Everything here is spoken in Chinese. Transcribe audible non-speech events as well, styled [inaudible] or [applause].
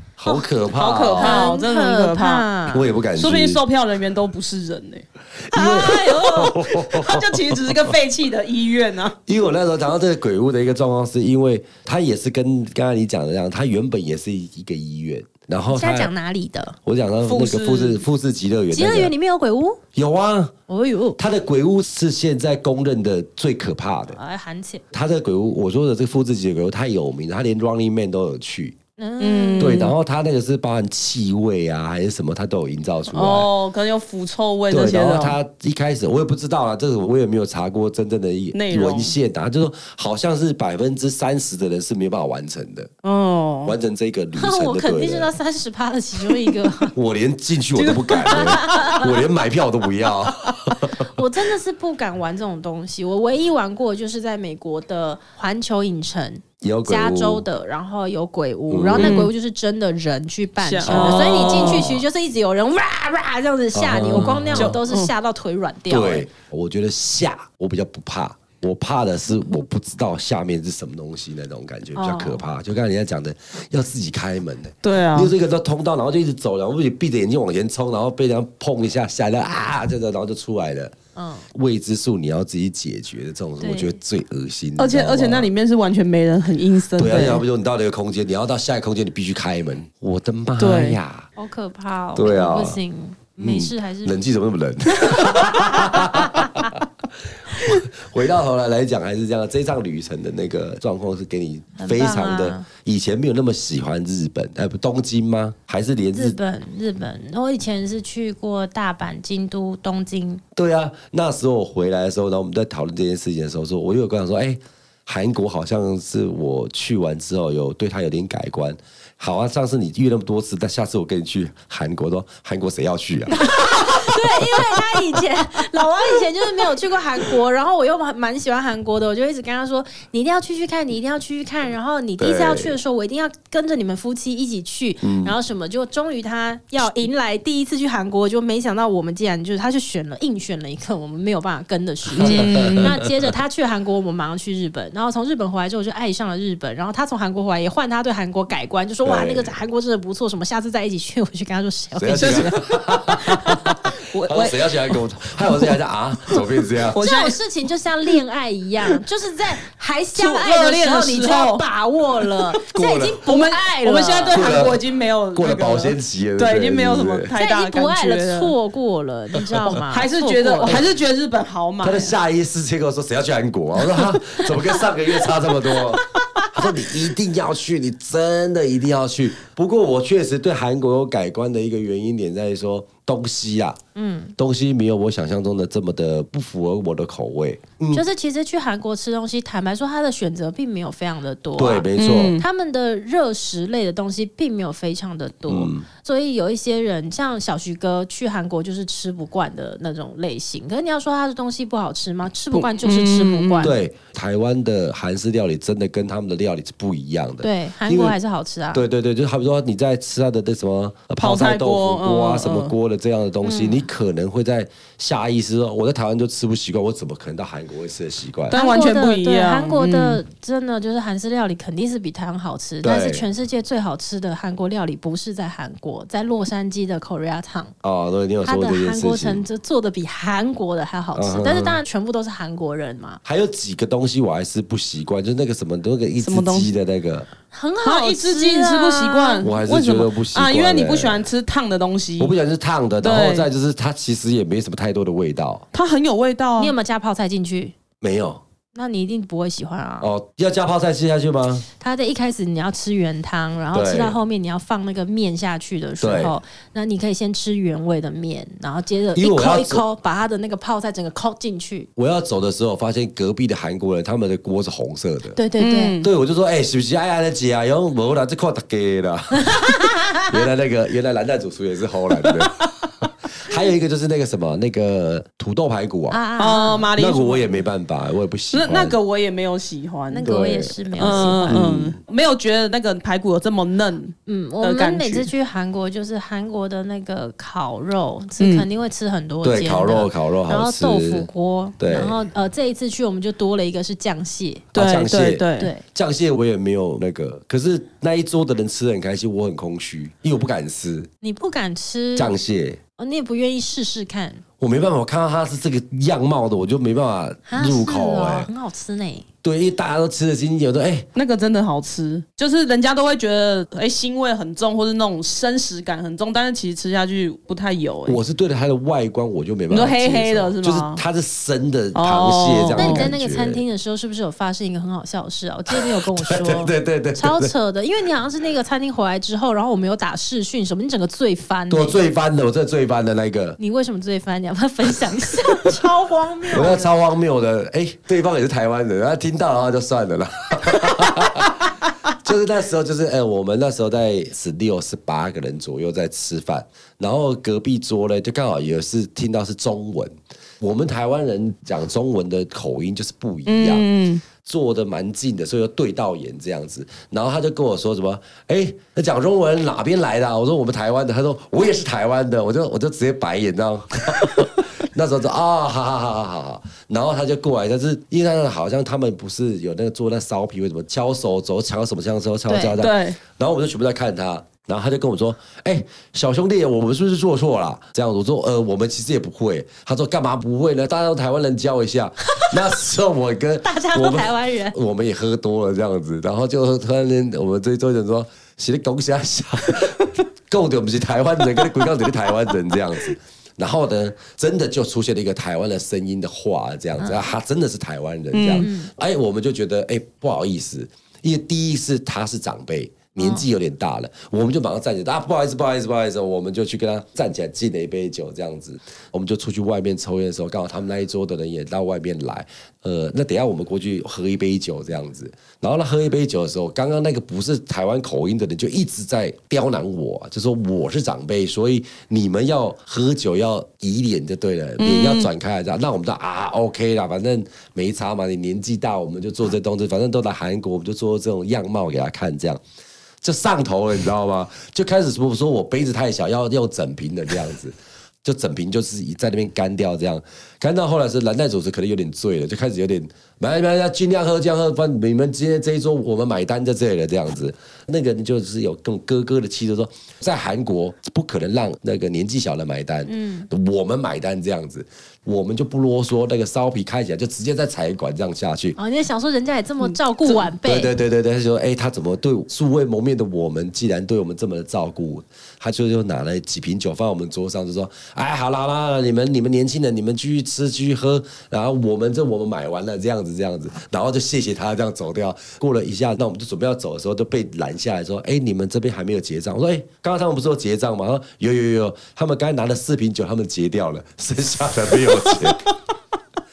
好可怕、好可怕哦真的很可怕很可我也不敢去。说不定售票人员都不是人呢、哎 [laughs] 呦，他就其实只是个废弃的医院啊。因为我那时候讲到这个鬼屋的一个状况，是因为它也是跟刚才你讲的那样，它原本也是一个医院，然后现在它讲哪里的？我讲到那富个士富士富士极乐园那个，极乐园里面有鬼屋？有啊，哦呦，它的鬼屋是现在公认的最可怕的。哎，韩姐，它这个鬼屋，我说的这个复制级的鬼屋太有名了，它连 Running Man 都有去。嗯，对，然后它那个是包含气味啊，还是什么，它都有营造出来。哦，可能有腐臭味这对，些然的后哦。他一开始我也不知道啦，这个我也没有查过真正的一内容文献啊，就说好像是百分之三十的人是没有办法完成的，哦，完成这个旅 [laughs] 程 [laughs] 我就肯对定是那了。三十趴的其中一个，我连进去我都不敢了， [laughs] 我连买票我都不要。我真的是不敢玩这种东西。我唯一玩过就是在美国的环球影城，也有鬼加州屋，嗯的，然后有鬼屋，然后那鬼屋就是真的人去扮成的，嗯所以你进去其实就是一直有人哇哇这样子吓你，哦我光那样我都是吓到腿软掉、欸对，我觉得吓我比较不怕。我怕的是我不知道下面是什么东西那种感觉比较可怕，就刚才人家讲的，要自己开门的、哦对啊你，就是一个在通道，然后就一直走，然后自己闭着眼睛往前冲，然后被人家碰一下，吓一跳啊，这个，然后就出来了。嗯，未知数你要自己解决的这种，对我觉得最恶心。而且你知道吗而且那里面是完全没人，很阴森对啊，要的不。就你到那个空间，你要到下一个空间，你必须开门。我的妈对呀！好可怕哦、对啊我不行，没事还是、嗯冷气怎么那 [laughs] 么冷？回到头来来讲，还是这样。这趟旅程的那个状况是给你非常很的，棒啊以前没有那么喜欢日本，哎，不东京吗？还是连日日本日本。我以前是去过大阪、京都、东京，对啊，那时候我回来的时候，然后我们在讨论这件事情的时候，说我有跟他说，哎、韩国好像是我去完之后有对他有点改观。好啊，上次你约那么多次，但下次我跟你去韩国，说韩国谁要 [laughs] 去啊？对，因为他以前老王以前就是没有去过韩国，然后我又蛮蛮喜欢韩国的，我就一直跟他说，你一定要去去看，你一定要去去看。然后你第一次对要去的时候，我一定要跟着你们夫妻一起去，嗯然后什么，就终于他要迎来第一次去韩国，就没想到我们竟然就是他去选了硬选了一个我们没有办法跟的时间。那接着他去韩国，我们马上去日本，然后从日本回来之后我就爱上了日本，然后他从韩国回来也换他对韩国改观，就说哇那对个韩国真的不错，什么下次再一起去，我就跟他说谁要谁要跟去你去韩国？我他说 [laughs] 我谁要去韩国？ [laughs] 害我现在在啊，怎么变这样？我这现种在事情就像恋爱一 [laughs] 样，就是在还相爱的时候，你就要把握 [laughs] 了。过现了在已经我不们爱了，我们现在对过了韩国已经没有过了那个保鲜期了对对，不已对经没有什么是不是太现大在已的经不感爱觉了，错过 [laughs] 了，你知道吗？还是觉得错过我了还是觉得日本好买他。的下一次结果说谁要去韩国、 [laughs] 啊？我说哈，怎么跟上个月差这么多？ [laughs] 他说你一定要去，你真的一定要去。不过我确实对韩国有改观的一个原因点在于说东西啊，嗯，东西没有我想象中的这么的不符合我的口味。嗯就是其实去韩国吃东西，坦白说，他的选择并没有非常的多、对，啊。没错，嗯他们的热食类的东西并没有非常的多，嗯所以有一些人像小徐哥去韩国就是吃不惯的那种类型。可是你要说他的东西不好吃吗？吃不惯就是吃不嗯惯，对，台湾的韩式料理真的跟他们的料理是不一样的。对，韩因国为还是好吃啊。对对对，就是好比说你在吃它的那什么呃泡泡菜菜豆腐锅锅啊，嗯什么锅的这样的东西，你可能会在下意识说，我在台湾就吃不习惯，我怎么可能到韩国会吃的习惯？但完全不一样韩国的对韩国的真的就是韩式料理肯定是比台湾好吃，但是全世界最好吃的韩国料理不是在韩国，在洛杉矶的 Korea Town。哦，对，你有它说过的这件韩国事城情。嗯就做的比韩国的还好吃，但是当然全部都是韩国人嘛，还有几个东西我还是不习惯，就是那个什么那个一只什么东鸡西的那个，很好吃、啊，啊。一只鸡你吃不习惯，我还是为什觉么得不习惯啊，因为你不欸喜欢吃烫的东西我，不喜欢吃烫的，然后对再就是它其实也没什么太多的味道，它很有味道啊你有。没有加泡菜进去？没有那你一定不会喜欢啊！嗯哦，要加泡菜吃下去吗？它的一开始你要吃原汤，然后对吃到后面你要放那个面下去的时候，那你可以先吃原味的面，然后接着因一为我要抠一抠，把它的那个泡菜整个抠进去。我要走的时候发现隔壁的韩国人他们的锅是红色的，对对对，对我就说哎、是不是爱爱的姐啊？然后我啦，这块大给啦。原来那个原来蓝带主厨也是荷兰的，还有一个就是那个什么那个土豆排骨啊，啊啊，啊哦，马铃那个薯我也没办法，我也不喜那欢。那个我也没有喜欢，那个我对也是没有喜欢。嗯嗯，没有觉得那个排骨有这么嫩，嗯，我的们感每觉次去韩国，就是韩国的那个烤肉，吃嗯肯定会吃很多间对的烤肉烤肉然好后吃，豆腐锅，对然后呃，这一次去我们就多了一个是酱蟹，啊对酱蟹对对，对，酱蟹我也没有那个，可是那一桌的人吃的很开心，我很空虚，因为我不敢吃你不敢吃，酱蟹。哦你也不愿意试试看，我没办法，我看到它是这个样貌的，我就没办啊法入口是哎、哦很好吃呢。对，因为大家都吃的津津有味，哎、那个真的好吃，就是人家都会觉得哎腥味很重，或是那种生食感很重，但是其实吃下去不太油哎。我是对着它的外观我就没办你法说接受。黑黑的是吗哦就是它是生的螃蟹这样的感觉。那你在那个餐？厅的时候，是不是有发生一个很好笑的事啊？我记得你有跟我说， [laughs] 对对对对，超扯的，因为你好像是那个餐厅回来之后，然后我们有打视讯什么，你整个醉翻、对我欸。最翻的，我这最翻的那个，你为什么醉翻？你要不要分享一 [laughs] 下？超荒谬我那超荒谬的。哎、对方也是台湾人，他听到的话就算了啦。 [laughs] 就是那时候，就是哎、我们那时候在十六、十八个人左右在吃饭，然后隔壁桌呢，就刚好也是听到是中文。我们台湾人讲中文的口音就是不一样，嗯坐的蛮近的，所以要对到眼这样子。然后他就跟我说什么：“哎、那讲中文哪边来的啊、我说：“我们台湾的。”他说：“我也是台湾的。”我就我就直接白眼这样。 [laughs] 那时候就啊，好好好好好好，然后他就过来，但是因为他好像他们不是有那个做那烧皮，为什么敲手肘、敲什么像手、敲敲对的，对然后我们就全部在看他，然后他就跟我说：“哎、小兄弟，我们是不是做错了、这样我说：“呃，我们其实也不会。”他说：“干嘛不会呢？大家都台湾人教一下。” [laughs] 那时候我跟大家都我们台湾人我们也喝多了这样子，然后就突然间我们这周人说：“写的东西啊，笑够的，我们是台湾人，跟鬼刚子是台湾人这样子。”然后呢，真的就出现了一个台湾的声音的话，这嗯样子，啊他真的是台湾人这样。哎，我们就觉得哎不好意思，因为第一是他是长辈。年纪有点大了，我们就马上站起来啊，不好意思，不好意思，不好意思，我们就去跟他站起来敬了一杯酒，这样子，我们就出去外面抽烟的时候，刚好他们那一桌的人也到外面来，呃，那等一下我们过去喝一杯酒这样子，然后他喝一杯酒的时候，刚刚那个不是台湾口音的人就一直在刁难我，就说我是长辈，所以你们要喝酒要以脸就对了，脸要转开来这样。那我们就啊 OK 啦，反正没差嘛，你年纪大，我们就做这东西，反正都来韩国，我们就做这种样貌给他看这样。就上头了，你知道吗？就开始说说我杯子太小，要用整瓶的这样子，就整瓶就是在那边干掉这样，干到后来是蓝带主持可能有点醉了，就开始有点买买要尽量喝，尽量喝，反正你们今天这一桌我们买单在这里了这样子。那个人就是有更哥哥的气质说，在韩国不可能让那个年纪小的买单，嗯，我们买单这样子，我们就不啰嗦，那个烧皮开起来就直接在茶馆这样下去，哦，你在想说人家也这么照顾晚辈，嗯对对对对对，他就说，哎、他怎么对素未谋面的我们，既然对我们这么的照顾，他就又拿了几瓶酒放在我们桌上，就说，哎，好啦好啦，你们你们年轻人，你们继续吃继续喝，然后我们这我们买完了这样子这样子，然后就谢谢他这样走掉。过了一下，那我们就准备要走的时候，就被拦下来说，哎、你们这边还没有结账。我说，哎、刚刚他们不是有结账吗？他说有有有有，他们刚才拿了四瓶酒，他们结掉了，剩下的没有结。